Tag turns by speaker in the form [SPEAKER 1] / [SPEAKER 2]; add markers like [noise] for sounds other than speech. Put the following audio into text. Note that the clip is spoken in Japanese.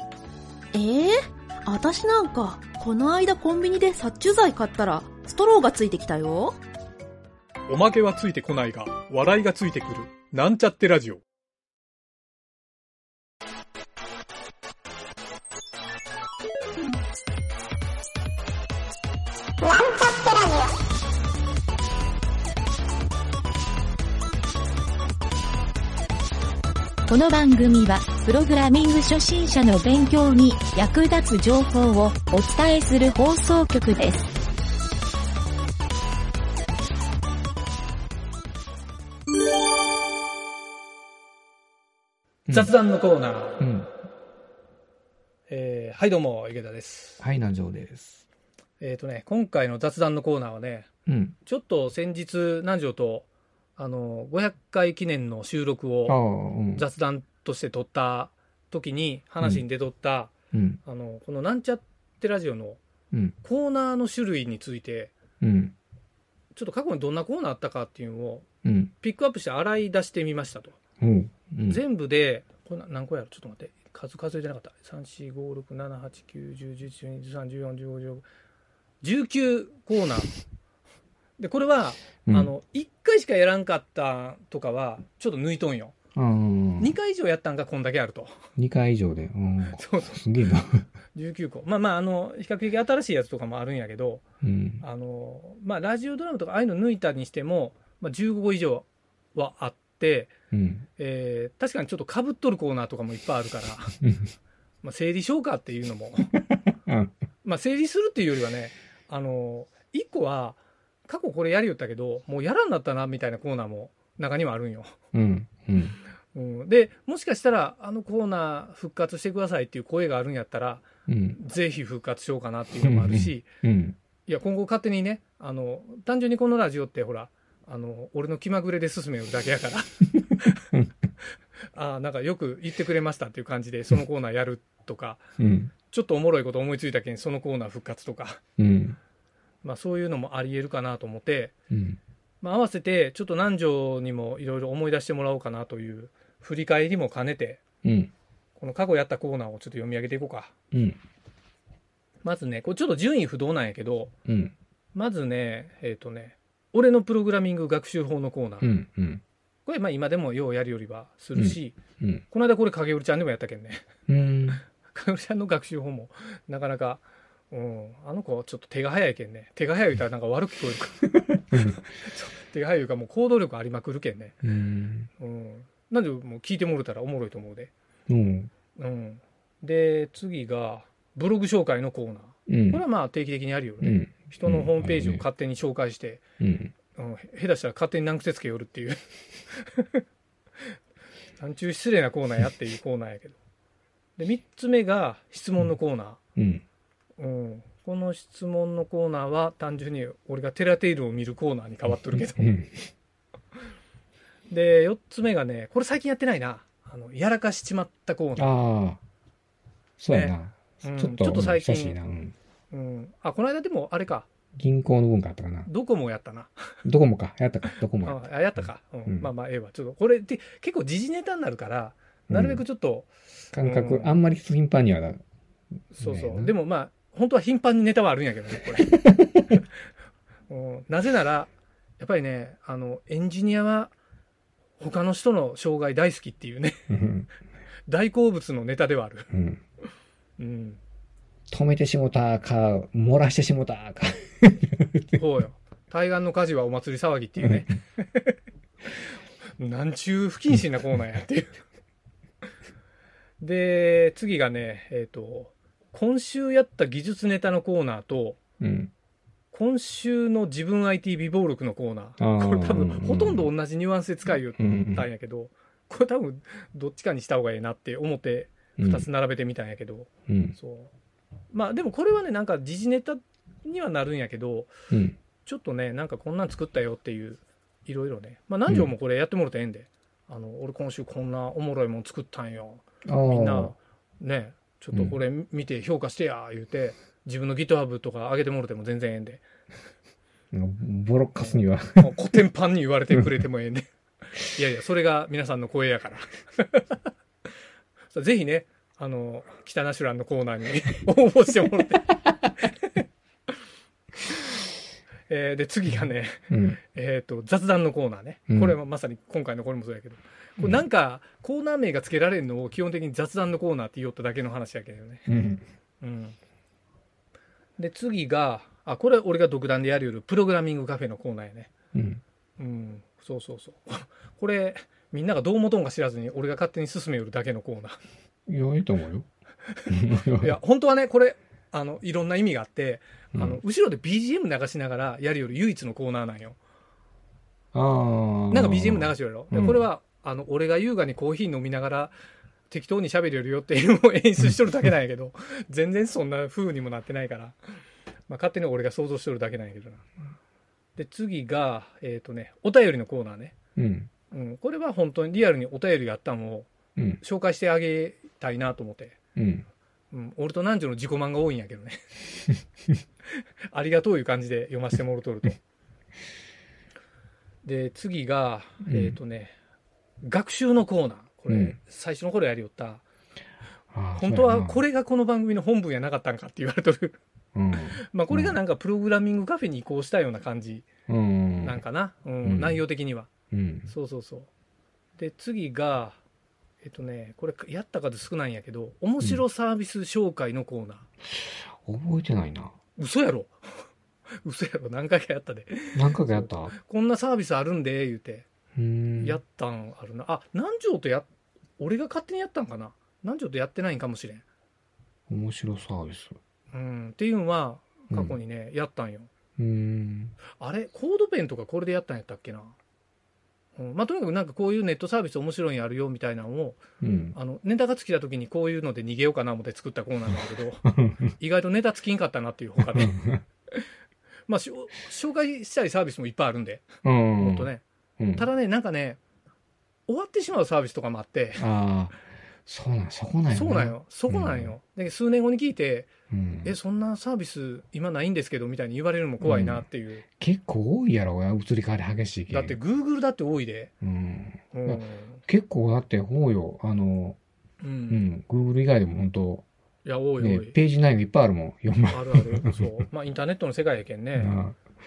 [SPEAKER 1] ええ私なんか、この間コンビニで殺虫剤買ったら、ストローがついてきたよ。
[SPEAKER 2] おまけはついてこないが、笑いがついてくる。なんちゃってラジオ。
[SPEAKER 3] この番組は、プログラミング初心者の勉強に役立つ情報をお伝えする放送局です。
[SPEAKER 2] 雑談のコーナー。
[SPEAKER 4] うん。
[SPEAKER 2] えー、はいどうも、池田です。
[SPEAKER 4] はい、南條です。
[SPEAKER 2] えっ、とね、今回の雑談のコーナーはね、
[SPEAKER 4] うん。
[SPEAKER 2] ちょっと先日、南條と、あの、500回記念の収録
[SPEAKER 4] ああ、
[SPEAKER 2] を
[SPEAKER 4] うん。
[SPEAKER 2] 雑談として撮った時に、話に出とった、
[SPEAKER 4] うん。
[SPEAKER 2] あの、このなんちゃってラジオの
[SPEAKER 4] うん。
[SPEAKER 2] コーナーの種類について、
[SPEAKER 4] うん。
[SPEAKER 2] ちょっと過去にどんなコーナーあったかっていうのを
[SPEAKER 4] うん。
[SPEAKER 2] ピックアップして洗い出してみましたと。
[SPEAKER 4] うん。うん。
[SPEAKER 2] 全部で、これな何個やろちょっと待って、数数えてなかった。3、4、5、6、7、8、9、10、11、12、13、14、15、15、19コーナー。で、これは、
[SPEAKER 4] うん
[SPEAKER 2] あ、の、1回しかやらんかったとかは、ちょっと抜いとんよ。
[SPEAKER 4] うん。
[SPEAKER 2] 2回以上やったんがこんだけあると。
[SPEAKER 4] 二回以上で。うん。
[SPEAKER 2] そうそ
[SPEAKER 4] すげえな。
[SPEAKER 2] う。19個。まあまあ、あの、比較的新しいやつとかもあるんやけど、
[SPEAKER 4] うん。
[SPEAKER 2] あの、まあ、ラジオドラマとかああいうの抜いたにしても、まあ、15個以上はあって、
[SPEAKER 4] うん。
[SPEAKER 2] えー確かにちょっとかぶっとるコーナーとかもいっぱいあるから [laughs]
[SPEAKER 4] うん、
[SPEAKER 2] まあ整理消化っていうのも、 [laughs]
[SPEAKER 4] うん
[SPEAKER 2] まあ整理するっていうよりはね、あの、一個は、過去これやりよったけど、もうやらんなったなみたいなコーナーも中にはあるんよ。
[SPEAKER 4] うん。うん。
[SPEAKER 2] うん、で、もしかしたら、あのコーナー復活してくださいっていう声があるんやったら、
[SPEAKER 4] うん。
[SPEAKER 2] ぜひ復活しようかなっていうのもあるし、
[SPEAKER 4] うん。
[SPEAKER 2] いや、今後勝手にね、あの、単純にこのラジオってほら、あの、俺の気まぐれで進めるだけやから。 [laughs] ああ、なんかよく言ってくれましたっていう感じで、そのコーナーやるとか、
[SPEAKER 4] うん。
[SPEAKER 2] ちょっとおもろいこと思いついたけん、そのコーナー復活とか、
[SPEAKER 4] うん。
[SPEAKER 2] まあそういうのもあり得るかなと思って、
[SPEAKER 4] うん。
[SPEAKER 2] まあ合わせて、ちょっと南條にもいろいろ思い出してもらおうかなという振り返りも兼ねて、
[SPEAKER 4] うん。
[SPEAKER 2] この過去やったコーナーをちょっと読み上げていこうか。
[SPEAKER 4] うん。
[SPEAKER 2] まずね、これちょっと順位不動なんやけど、
[SPEAKER 4] うん。
[SPEAKER 2] まずね、えっ、とね、俺のプログラミング学習法のコーナー。
[SPEAKER 4] うん。うん。
[SPEAKER 2] これまあ今でもようやるよりはするし、
[SPEAKER 4] うん。
[SPEAKER 2] この間これ影織ちゃんでもやったけんね [laughs]
[SPEAKER 4] うん。
[SPEAKER 2] 影織ちゃんの学習法もなかなか、うん、あの子ちょっと手が早いけんね手が早い歌なんか悪く聞こえる
[SPEAKER 4] [laughs]
[SPEAKER 2] かそう手が早いいうかもう行動力ありまくるけんね、
[SPEAKER 4] うん。
[SPEAKER 2] うん、なんでもう聞いてもろたらおもろいと思うで、
[SPEAKER 4] うん。
[SPEAKER 2] うん、で次がブログ紹介のコーナー
[SPEAKER 4] うん。
[SPEAKER 2] これはまあ定期的にあるよ
[SPEAKER 4] う
[SPEAKER 2] ね、
[SPEAKER 4] ん。
[SPEAKER 2] 人のホームページを勝手に紹介して、
[SPEAKER 4] うん。
[SPEAKER 2] うん、へ下手したら勝手に難癖つけよるっていう [laughs] なんちゅう失礼なコーナーやっていうコーナーやけどで3つ目が質問のコーナ
[SPEAKER 4] うん。
[SPEAKER 2] ー、うん、この質問のコーナーは単純に俺がテラテイルを見るコーナーに変わっとるけど
[SPEAKER 4] うん。
[SPEAKER 2] で4つ目がねこれ最近やってないなあのやらかしちまったコーナー、
[SPEAKER 4] ああ。そうやな。
[SPEAKER 2] うん
[SPEAKER 4] ちょっと、
[SPEAKER 2] ちょっと最近
[SPEAKER 4] うん久しいな。うん。
[SPEAKER 2] うん、あこの間でもあれか
[SPEAKER 4] 銀行の分があったかな。
[SPEAKER 2] ドコモやったな
[SPEAKER 4] ドコモか。やったか。ドコモやった。
[SPEAKER 2] あやったか、うん
[SPEAKER 4] うん
[SPEAKER 2] まあまあええわちょっとこれって結構時事ネタになるからなるべくちょっと、
[SPEAKER 4] 感覚、
[SPEAKER 2] うん
[SPEAKER 4] あんまり頻繁にはな
[SPEAKER 2] そうそ
[SPEAKER 4] ねえ
[SPEAKER 2] う。
[SPEAKER 4] な
[SPEAKER 2] でもまあ、本当は頻繁にネタはあるんやけどね、これ。
[SPEAKER 4] [laughs]
[SPEAKER 2] うんなぜなら、やっぱりね、あの、エンジニアは、他の人の障害大好きっていうね、 [laughs]
[SPEAKER 4] うん
[SPEAKER 2] 大好物のネタではある。
[SPEAKER 4] うん
[SPEAKER 2] うん。
[SPEAKER 4] 止めてしもたか、漏らしてしもたか。
[SPEAKER 2] そうよ。対岸の火事はお祭り騒ぎっていうね。なんちゅう不謹慎なコーナーやっていう。で、次がね、えっ、と、今週やった技術ネタのコーナーと、
[SPEAKER 4] うん。
[SPEAKER 2] 今週の自分 IT 微暴力のコーナ
[SPEAKER 4] あ
[SPEAKER 2] ー。
[SPEAKER 4] ー
[SPEAKER 2] これ多分
[SPEAKER 4] うん、
[SPEAKER 2] ほとんど同じニュアンスで使いよ
[SPEAKER 4] うんうん
[SPEAKER 2] ったんやけど、これ多分、どっちかにした方がええなって思って、
[SPEAKER 4] うん
[SPEAKER 2] 2つ並べてみたんやけど、
[SPEAKER 4] うん。
[SPEAKER 2] そう。まあでもこれはね、なんか時事ネタにはなるんやけど、
[SPEAKER 4] うん。
[SPEAKER 2] ちょっとね、なんかこんなん作ったよっていう、いろいろね。まあ何条もこれやってもらってええんで、あの、俺今週こんなおもろいもん作ったんよ。
[SPEAKER 4] ああ。
[SPEAKER 2] みんな、ね、ちょっとこれ見て評価してや、言うて、自分の GitHub とか上げてもろても全然ええんで。
[SPEAKER 4] なんかボロッカスには。
[SPEAKER 2] もうコテンパンに言われてくれてもええね。いやいや、それが皆さんの声やから。 [laughs] ぜひね、あの、北ナシュランのコーナーに [laughs] 応募してもらって。 [laughs] えーで、次がね、
[SPEAKER 4] うん。
[SPEAKER 2] えっ、と、雑談のコーナーね
[SPEAKER 4] う。ん
[SPEAKER 2] これはまさに今回のこれもそうやけど。これなんか、コーナー名が付けられるのを基本的に雑談のコーナーって言おっただけの話やけどね。
[SPEAKER 4] うん。
[SPEAKER 2] うん。で、次が、あ、これ俺が独断でやるよりプログラミングカフェのコーナーやね。
[SPEAKER 4] うん。
[SPEAKER 2] うん、そうそうそう。 [laughs] これ、みんながどう思とんか知らずに、俺が勝手に進めよるだけのコーナ
[SPEAKER 4] いや、いいと思うよ。
[SPEAKER 2] [laughs] ー。いや、本当はね、これ、あの、いろんな意味があって、
[SPEAKER 4] うん、
[SPEAKER 2] あの、後ろで BGM 流しながらやるより唯一のコーナーなんよ。
[SPEAKER 4] ああ。
[SPEAKER 2] なんか BGM 流してるやろ。で
[SPEAKER 4] うん
[SPEAKER 2] これは、あの、俺が優雅にコーヒー飲みながら、適当に喋るよりよっていうのを演出しとるだけなんやけど、 [laughs] 全然そんな風にもなってないから、まあ、勝手に俺が想像しとるだけなんやけどな。で、次が、えっ、とね、お便りのコーナーね。
[SPEAKER 4] うん。
[SPEAKER 2] うん、これは本当にリアルにお便りがあったのを
[SPEAKER 4] うん。
[SPEAKER 2] 紹介してあげたいなと思って、
[SPEAKER 4] うん。
[SPEAKER 2] うん、俺と南條の自己満が多いんやけ
[SPEAKER 4] [laughs]
[SPEAKER 2] どねありがとういう感じで読ませてもろとる
[SPEAKER 4] [laughs]
[SPEAKER 2] とで次が
[SPEAKER 4] うん
[SPEAKER 2] えっ、とね、学習のコーナーこれ、
[SPEAKER 4] うん
[SPEAKER 2] 最初の頃やりよった
[SPEAKER 4] あー
[SPEAKER 2] 本当はこ。れがこの番組の本文やなかったんかって言われとる [laughs]
[SPEAKER 4] そうやな
[SPEAKER 2] まあこれがなんかプログラミングカフェに移行したような感じ
[SPEAKER 4] うん。うん。
[SPEAKER 2] なんかな、うん
[SPEAKER 4] うん
[SPEAKER 2] 内容的には
[SPEAKER 4] うん。
[SPEAKER 2] そうそうそう。で、次が、えっとね、これやった数少ないんやけど、面白サービス紹介のコーナー。
[SPEAKER 4] 覚えてないな。
[SPEAKER 2] 嘘やろ [laughs] 嘘やろ何回かやったで。
[SPEAKER 4] 何回かやったう
[SPEAKER 2] こんなサービスあるんで、言うて。
[SPEAKER 4] ーん。
[SPEAKER 2] やったんあるな。あ、南條とや、俺が勝手にやったんかな南條とやってないんかもしれん。
[SPEAKER 4] 面白サービス。
[SPEAKER 2] うん。っていうのは、過去にね、やったんよ。
[SPEAKER 4] うーん。
[SPEAKER 2] あれコードペンとかこれでやったんやったっけな。うん、まあ、とにかくなんかこういうネットサービス面白いんやあるよみたいなのを
[SPEAKER 4] うん。
[SPEAKER 2] あのネタが尽きた時にこういうので逃げようかな思って作ったコーナーなんだけど意外とネタ尽きんかったなっていう他でまあしょ紹介したいサービスもいっぱいあるんで
[SPEAKER 4] うん。
[SPEAKER 2] 本当。ね
[SPEAKER 4] うん、
[SPEAKER 2] ただねなんかね終わってしまうサービスとかもあって
[SPEAKER 4] ああ、そうなん、そこなんよ、ね。
[SPEAKER 2] そうなん。よそこなんよ、で数年後に聞いて
[SPEAKER 4] うん
[SPEAKER 2] 「えそんなサービス今ないんですけど」みたいに言われるのも怖いなっていう、
[SPEAKER 4] 結構多いやろ、移り変わり激しいけん
[SPEAKER 2] だって、グーグルだって多いで
[SPEAKER 4] うん。
[SPEAKER 2] うん、
[SPEAKER 4] あ結構だって、ほうよ。あの、
[SPEAKER 2] う、
[SPEAKER 4] うんん、Google 以外でも本当、
[SPEAKER 2] いや多い多
[SPEAKER 4] ね、
[SPEAKER 2] い、
[SPEAKER 4] ページ内容いっぱいあるもん。4万。
[SPEAKER 2] あるあるそうまあインターネットの世界やけんね、